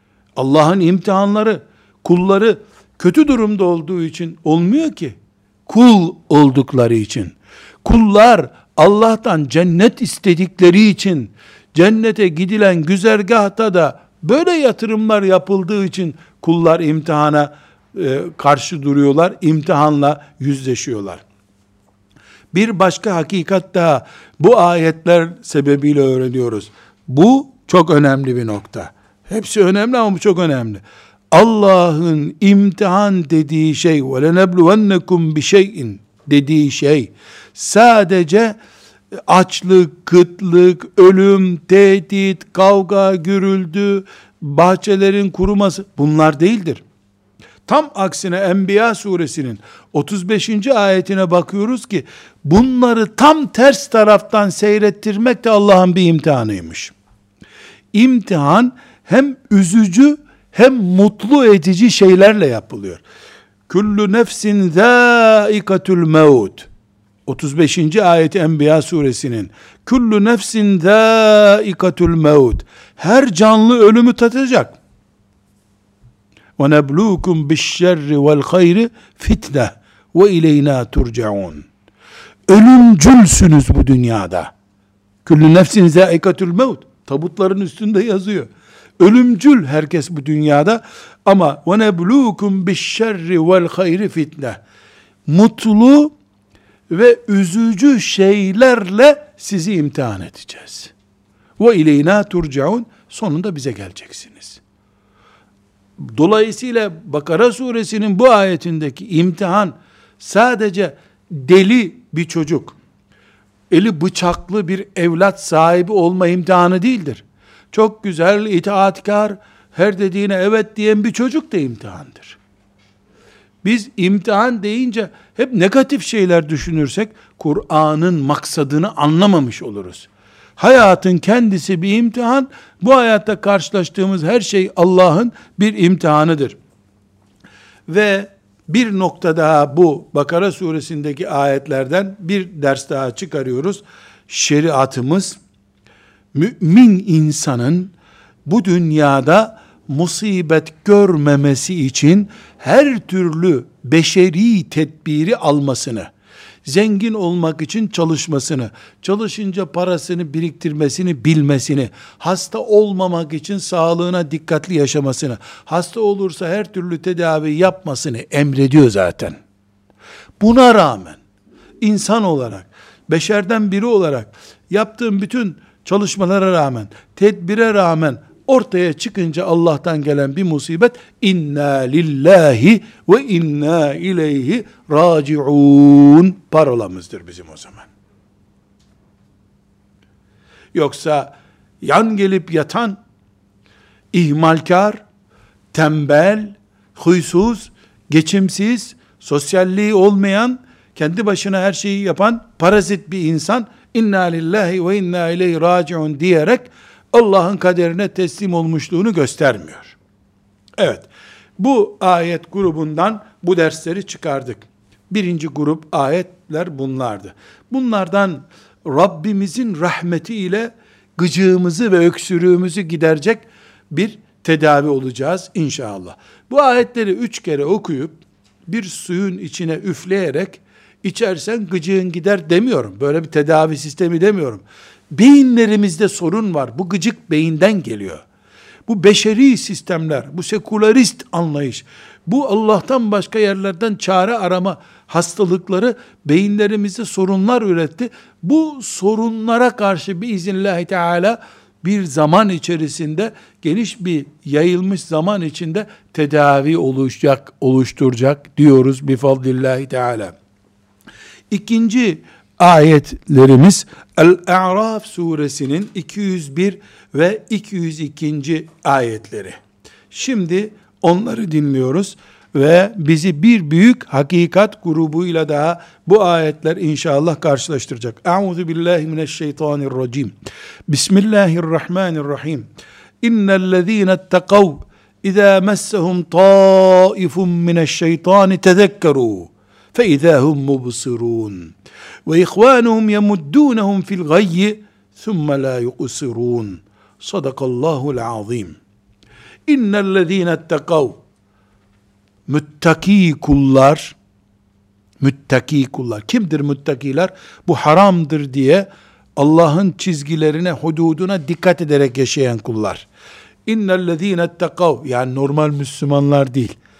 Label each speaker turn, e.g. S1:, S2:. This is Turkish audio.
S1: Allah'ın imtihanları, kulları kötü durumda olduğu için olmuyor ki. Kul oldukları için. Kullar Allah'tan cennet istedikleri için, cennete gidilen güzergahta da Böyle yatırımlar yapıldığı için kullar imtihana e, karşı duruyorlar, imtihanla yüzleşiyorlar. Bir başka hakikat daha bu ayetler sebebiyle öğreniyoruz. Bu çok önemli bir nokta. Hepsi önemli ama bu çok önemli. Allah'ın imtihan dediği şey ve lenebluvennekum bi şeyin dediği şey sadece açlık, kıtlık, ölüm, tehdit, kavga, gürüldü, bahçelerin kuruması bunlar değildir. Tam aksine Enbiya suresinin 35. ayetine bakıyoruz ki bunları tam ters taraftan seyrettirmek de Allah'ın bir imtihanıymış. İmtihan hem üzücü hem mutlu edici şeylerle yapılıyor. Kullu nefsin zâikatul mevt. 35. ayeti Enbiya suresinin Kullu nefsin zâikatul mevt. Her canlı ölümü tatacak. Ve neblukum bişşerri vel hayri fitne ve ileyna turcaun. Ölümcülsünüz bu dünyada. Kullu nefsin zâikatul mevt. Tabutların üstünde yazıyor. Ölümcül herkes bu dünyada ama ve neblukum bişşerri vel hayri fitne. Mutlu ve üzücü şeylerle sizi imtihan edeceğiz. Ve ileyna turcaun sonunda bize geleceksiniz. Dolayısıyla Bakara suresinin bu ayetindeki imtihan sadece deli bir çocuk, eli bıçaklı bir evlat sahibi olma imtihanı değildir. Çok güzel, itaatkar, her dediğine evet diyen bir çocuk da imtihandır. Biz imtihan deyince hep negatif şeyler düşünürsek Kur'an'ın maksadını anlamamış oluruz. Hayatın kendisi bir imtihan. Bu hayatta karşılaştığımız her şey Allah'ın bir imtihanıdır. Ve bir nokta daha bu Bakara suresindeki ayetlerden bir ders daha çıkarıyoruz. Şeriatımız mümin insanın bu dünyada musibet görmemesi için her türlü beşeri tedbiri almasını, zengin olmak için çalışmasını, çalışınca parasını biriktirmesini bilmesini, hasta olmamak için sağlığına dikkatli yaşamasını, hasta olursa her türlü tedavi yapmasını emrediyor zaten. Buna rağmen insan olarak, beşerden biri olarak yaptığım bütün çalışmalara rağmen, tedbire rağmen ortaya çıkınca Allah'tan gelen bir musibet inna lillahi ve inna ileyhi raciun parolamızdır bizim o zaman. Yoksa yan gelip yatan ihmalkar, tembel, huysuz, geçimsiz, sosyalliği olmayan, kendi başına her şeyi yapan parazit bir insan inna lillahi ve inna ileyhi raciun diyerek Allah'ın kaderine teslim olmuşluğunu göstermiyor. Evet, bu ayet grubundan bu dersleri çıkardık. Birinci grup ayetler bunlardı. Bunlardan Rabbimizin rahmeti ile gıcığımızı ve öksürüğümüzü giderecek bir tedavi olacağız inşallah. Bu ayetleri üç kere okuyup bir suyun içine üfleyerek içersen gıcığın gider demiyorum. Böyle bir tedavi sistemi demiyorum. Beyinlerimizde sorun var. Bu gıcık beyinden geliyor. Bu beşeri sistemler, bu sekülerist anlayış, bu Allah'tan başka yerlerden çare arama hastalıkları beyinlerimizde sorunlar üretti. Bu sorunlara karşı bir izinlahi teala bir zaman içerisinde geniş bir yayılmış zaman içinde tedavi oluşacak, oluşturacak diyoruz bi fadlillahi teala. İkinci ayetlerimiz El-A'raf suresinin 201 ve 202. ayetleri. Şimdi onları dinliyoruz ve bizi bir büyük hakikat grubuyla daha bu ayetler inşallah karşılaştıracak. Euzu billahi mineşşeytanirracim. Bismillahirrahmanirrahim. İnnellezîne ittakav İza messehum taifun mineşşeytani tezekkeru fe izâ hum mubsirûn. Ve ihvanuhum yemuddunuhum fil gayyi thumme la yuqsirun. Sadakallahul azim. İnnellezîne ettekav. Müttaki kullar, müttaki kullar. Kimdir müttakiler? Bu haramdır diye Allah'ın çizgilerine, hududuna dikkat ederek yaşayan kullar. İnnellezîne ettekav. Yani normal Müslümanlar değil.